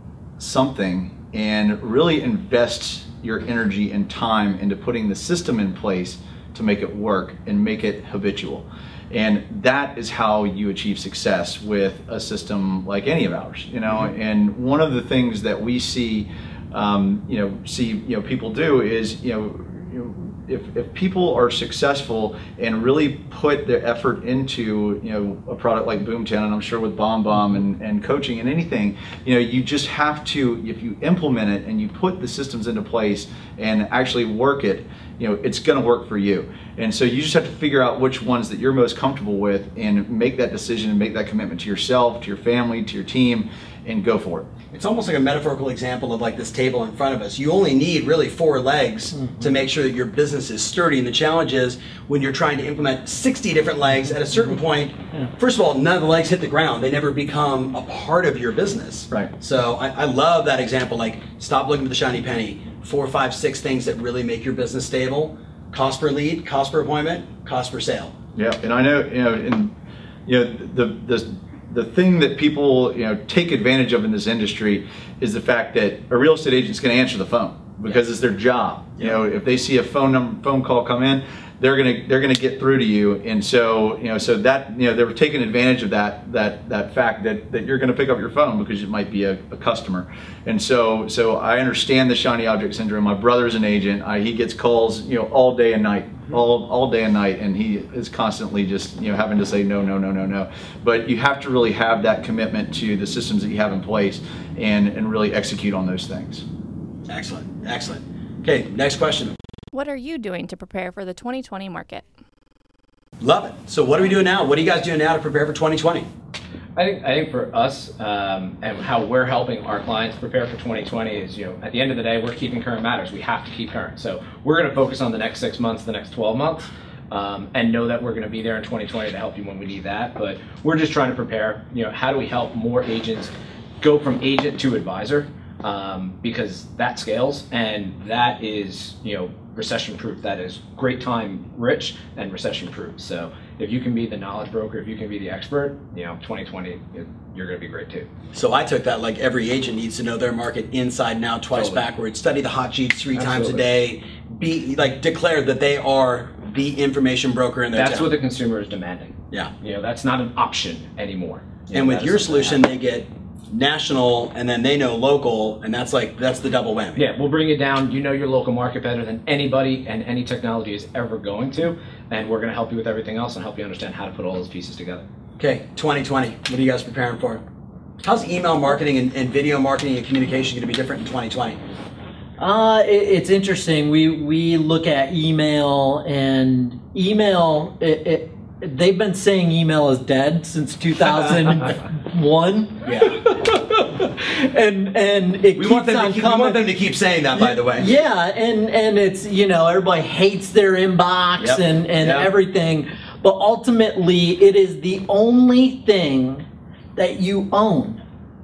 something and really invest your energy and time into putting the system in place to make it work and make it habitual. And that is how you achieve success with a system like any of ours, you know. And one of the things that we see, um, you know, see you know people do is you know, you know if, if people are successful and really put their effort into you know a product like Boomtown, and I'm sure with Bomb Bomb and, and coaching and anything, you know you just have to if you implement it and you put the systems into place and actually work it, you know it's going to work for you. And so you just have to figure out which ones that you're most comfortable with and make that decision and make that commitment to yourself, to your family, to your team, and go for it. It's almost like a metaphorical example of like this table in front of us. You only need really four legs to mm-hmm. make sure that your business is sturdy. And the challenge is when you're trying to implement 60 different legs at a certain mm-hmm. point, first of all, none of the legs hit the ground. They never become a part of your business. Right. So I, I love that example. Like, stop looking for the shiny penny. Four, five, six things that really make your business stable. Cost per lead, cost per appointment, cost per sale. Yeah, and I know you know, and you know the the the thing that people you know take advantage of in this industry is the fact that a real estate agent's going to answer the phone. because it's their job. You know, if they see a phone number, phone call come in, they're gonna they're gonna get through to you, and so you know so that you know they were taking advantage of that that that fact that that you're gonna pick up your phone because it might be a, a customer, and so so I understand the shiny object syndrome. My brother's an agent. I, he gets calls you know all day and night, mm-hmm. all all day and night, and he is constantly just you know having to say no no no no no. But you have to really have that commitment to the systems that you have in place, and and really execute on those things. Excellent, excellent. Okay, next question. What are you doing to prepare for the 2020 market? Love it. So what are we doing now? What are you guys doing now to prepare for 2020? I think, I think for us um, and how we're helping our clients prepare for 2020 is, you know, at the end of the day, we're keeping current matters. We have to keep current. So we're going to focus on the next six months, the next 12 months, um, and know that we're going to be there in 2020 to help you when we need that. But we're just trying to prepare, you know, how do we help more agents go from agent to advisor? Um, because that scales and that is, you know, recession proof. That is great time rich and recession proof. So if you can be the knowledge broker, if you can be the expert, you know, 2020, it, you're going to be great too. So I took that like every agent needs to know their market inside and out, twice Totally. backwards, study the hot sheets three times a day, be like declare that they are the information broker in their That's town. what the consumer is demanding. yeah. You know, that's not an option anymore. You And know, with your solution, they get national, and then they know local, and that's like that's the double whammy. Yeah, we'll bring it down. You know your local market better than anybody and any technology is ever going to, and we're going to help you with everything else and help you understand how to put all those pieces together. Okay, 2020. What are you guys preparing for? How's email marketing and, and video marketing and communication going to be different in 2020? Uh, it, it's interesting. We we look at email and email. It, it, they've been saying email is dead since 2001, Yeah, and and it we keeps want them on to keep, we want them to keep saying that. By the way, Yeah, and and it's you know everybody hates their inbox Yep. and and Yep. everything, but ultimately it is the only thing that you own.